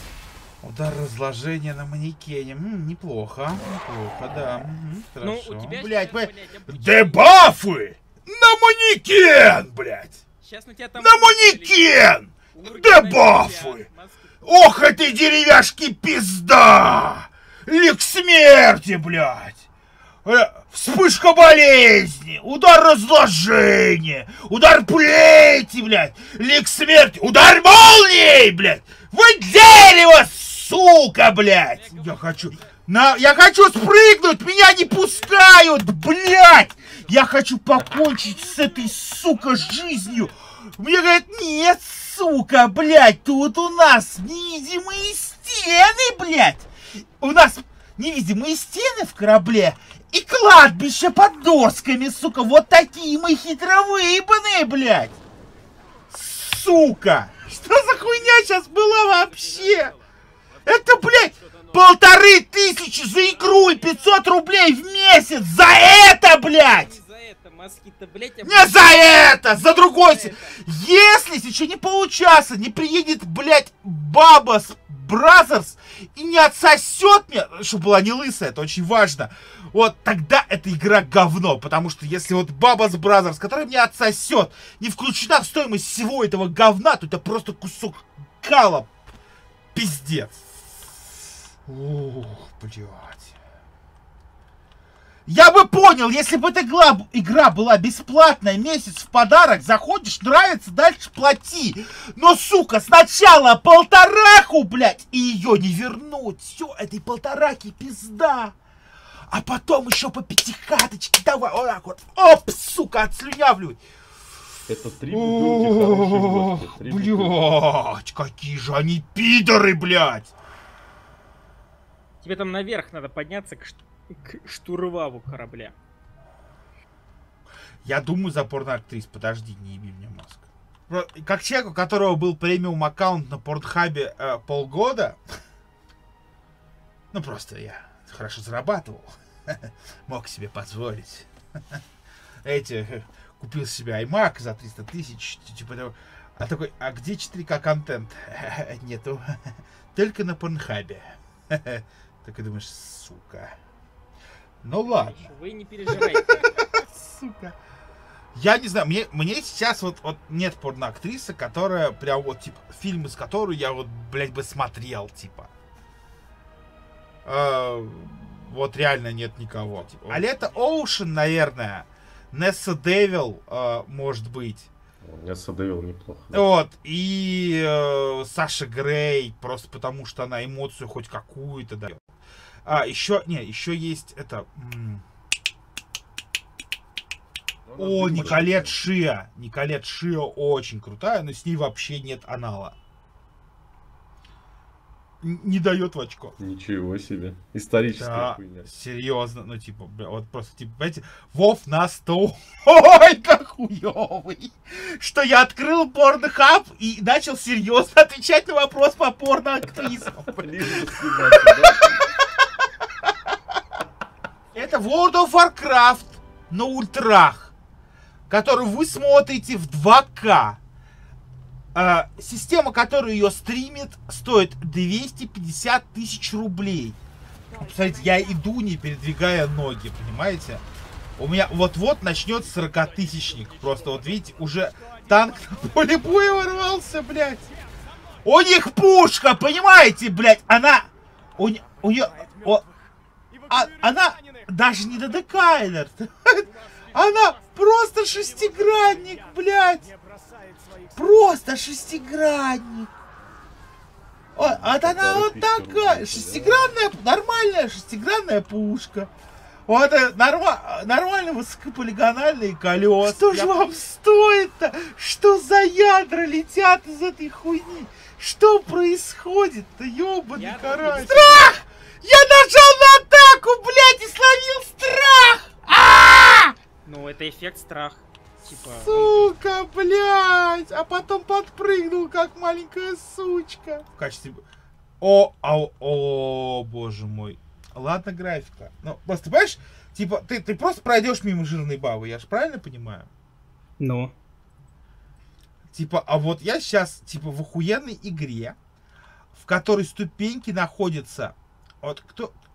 Удар разложения на манекене. М, неплохо, неплохо, да. мгм, Ну, хорошо. у тебя блять, сейчас, мы... блядь, Дебафы! На манекен, блядь! Сейчас на тебя там... На манекен! Урки Дебафы! тебя. Ох, этой деревяшки пизда! Лик смерти, блядь! Э, Вспышка болезни, удар разложения, удар плети, блядь, лик смерти, удар молнии, блядь, вы дерево, сука, блядь. Я хочу, на, я хочу спрыгнуть, меня не пускают, блядь. Я хочу покончить с этой, сука, жизнью. Мне говорят, нет, сука, блядь, тут у нас невидимые стены, блядь. У нас невидимые стены в корабле и кладбище под досками, сука. Вот такие мы хитровыебанные, блядь. Сука. Что за хуйня сейчас была вообще? Это, блядь, полторы тысячи за игру и 500 рублей в месяц. За это, блядь. Не за это, москита, блядь. а Не за это, за другой. се- Если сейчас не получаса не приедет, блядь, баба с Бразерс и не отсосет мне, чтобы была не лысая, это очень важно, вот тогда эта игра говно, потому что если вот баба с Бразерс, которая мне отсосет, не включена в стоимость всего этого говна, то это просто кусок кала. Пиздец. Ух, блядь. Я бы понял, если бы эта игра, игра была бесплатная, месяц в подарок, заходишь, нравится, дальше плати. Но, сука, сначала полтораху, блядь, и ее не вернуть. Все, этой полтораки пизда. А потом еще по пятихаточке давай, вот так вот, оп, сука, отслюнявливай. Это три бутылки бутылки. Блять, какие же они пидоры, блядь. Тебе там наверх надо подняться к, к штурвалу корабля. Я думаю за порноактрис, подожди, не еби мне мозг. Как человек, у которого был премиум аккаунт на Портхабе э, полгода, ну просто я хорошо зарабатывал, мог себе позволить. Эти, э, купил себе iMac за 300 тысяч, типа. А такой, а где 4К контент? Нету. Только на Порнхабе. Так и думаешь, сука. Ну ладно. Вы не переживайте. Сука. Я не знаю, мне, мне сейчас вот, вот нет порноактрисы, которая прям вот, типа, фильмы с которой я вот, блядь, бы смотрел, типа. Э, вот реально нет никого. Типа. Алета Оушен, наверное. Несса Девил, э, может быть. Я садовил неплохо. да. Вот, и э, Саша Грей, просто потому что она эмоцию хоть какую-то дает. А, еще, не, еще есть это... она О. Николет Шиа. Николет Шиа очень крутая, но с ней вообще нет анала. Не дает в очко. Ничего себе. Историческая Да, хуйня. серьезно, ну типа, бля, вот просто, типа, понимаете, Вов настолько хуёвый, что я открыл порнохаб и начал серьезно отвечать на вопрос по порноактрисам. Ближе съебаться, да? Это World of Warcraft на ультрах, который вы смотрите в 2К. А, система, которая ее стримит, стоит 250 тысяч рублей. Посмотрите, я иду, не передвигая ноги, понимаете? У меня вот-вот начнет 40-тысячник. Просто вот видите, уже танк на поле боя ворвался, блядь. У них пушка, понимаете, блядь? Она... У, у нее... а- она даже не додекайлер. Она просто шестигранник, блядь. Просто шестигранник. О, а вот она вот 1000 такая. Шестигранная, нормальная шестигранная пушка. Вот это норма, нормально высокополигональные колеса. Что же вам стоит-то? Что за ядра летят из этой хуйни? Что происходит-то, ёбаный Я карась? Страх! Я нажал на атаку, блядь, и словил страх! А! Ну, это эффект страх. Типа, Сука, блядь! А потом подпрыгнул, как маленькая сучка. В качестве... О, о, о, боже мой. Ладно, графика. Ну, просто, понимаешь, типа, ты, ты просто пройдешь мимо жирной бабы, я же правильно понимаю? Ну. Типа, а вот я сейчас, типа, в охуенной игре, в которой ступеньки находятся... Вот кто...